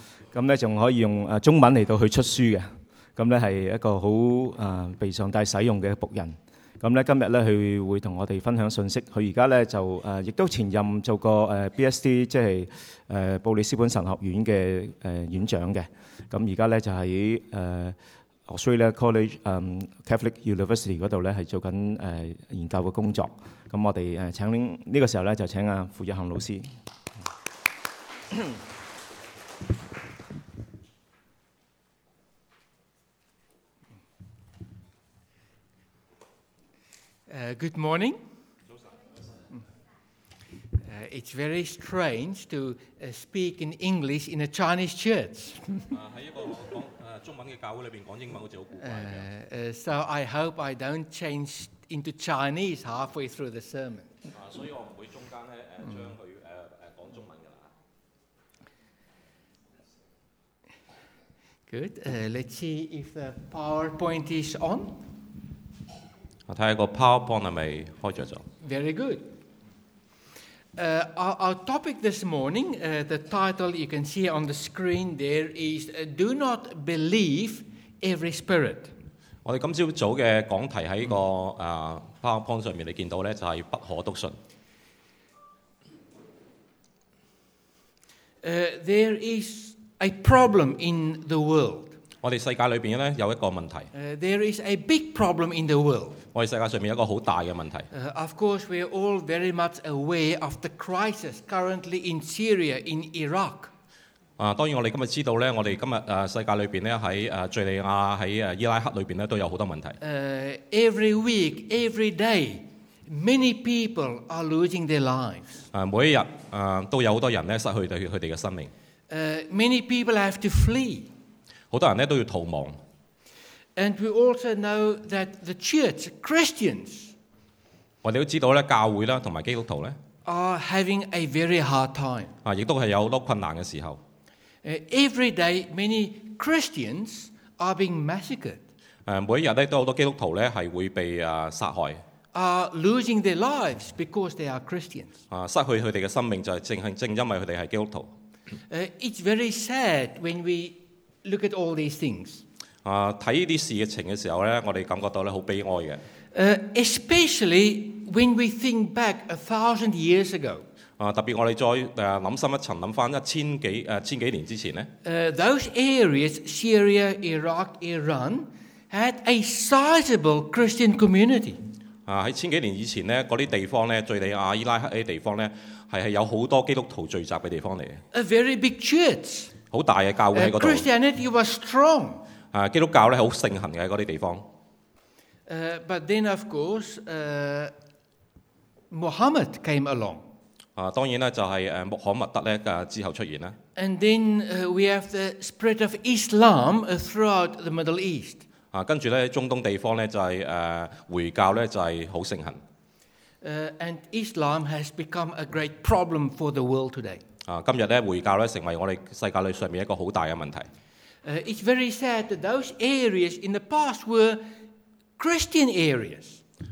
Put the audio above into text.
咁咧仲可以用誒中文嚟到去出書嘅。咁咧係一個好誒被上帝使用嘅仆人。咁咧今日咧佢會同我哋分享信息。佢而家咧就誒亦都前任做過呃誒 BSD 即係。誒、布里斯本神學院嘅誒、院長嘅，咁而家咧就喺誒、Australia College 誒、Catholic University 嗰度咧係做緊誒、研究嘅工作。咁我哋誒、呃請呢、個時候咧就請阿、傅日恒老師。 Uh, good morning. Uh, it's very strange to uh, speak in English in a Chinese church. 啊喺一個講誒、呃中文嘅教會裏邊講英文好似好古 Uh, 怪咁 uh, 樣。so I hope I don't change into Chinese halfway through the sermon. 啊，所以我唔會中間咧誒將佢誒誒呃講中文 Good. 㗎啦。Uh, let's see if the PowerPoint is on. 我睇下個 PowerPoint 係咪開着咗？ Very good. Uh, our, our topic this morning, uh, the title you can see on the screen there is uh, Do Not Believe Every Spirit. 我哋今朝早嘅講題喺個誒、呃 PowerPoint 上面，你見到咧就係、不可篤信。 Uh, there is a problem in the world. 我哋世界裏邊咧有一個問題， Uh, there is a big problem in the world. 我哋世界上面有一個好大嘅問題。 Uh, of course, we are all very much aware of the crisis currently in Syria, in Iraq. 啊，當然我哋今日知道咧，我哋今日誒、呃世界裏邊咧喺誒敍利亞喺誒呃伊拉克裏邊咧都有好多問題。 Uh, every week, every day, many people are losing their lives. 啊，每一日誒、呃都有好多人咧失去佢佢哋嘅生命， Uh, many people have to flee. 好多人咧都要逃亡。 And we also know that the church, Christians, 我哋都知道咧，教會啦同埋基督徒咧， are having a very hard time. 啊，亦都係有好多困難嘅時候。 Uh, every day, many Christians are being massacred, 誒，每一日咧都有好多基督徒咧係會被啊殺害， are losing their lives because they are Christians. 啊失去佢哋嘅生命就係正係正因為佢哋係基督徒。 Uh, it's very sad when we look at all these things, 啊，睇呢啲事情嘅時候咧，我哋感覺到咧好悲哀嘅。 uh, especially when we think back a thousand years ago. 啊，特別我哋再誒諗深一層，諗翻一千幾誒千幾年之前咧， Uh, those areas, Syria, Iraq, Iran, had a sizable Christian community. 啊喺千幾年以前咧，嗰啲地方咧，敍利亞、伊拉克呢啲地方咧，係係有好多基督徒聚集嘅地方嚟嘅， A very big church. 好大嘅教會 Uh, 喺嗰度。 Christianity was strong. 啊，基督教咧好盛行嘅喺嗰啲地方。 Uh, but then, of course, uh, Muhammad came along. 啊，當然啦，就係誒穆罕默德咧嘅之後出現啦。 And then uh, we have the spread of Islam uh, throughout the Middle East. 啊，跟住咧中東地方咧就係、呃回教咧就係好盛行。 Uh, and Islam has become a great problem for the world today. 啊，今日咧回教咧成為我哋世界裏上面一個好大嘅問題。 Uh, it's very sad that those areas in the past were Christian areas.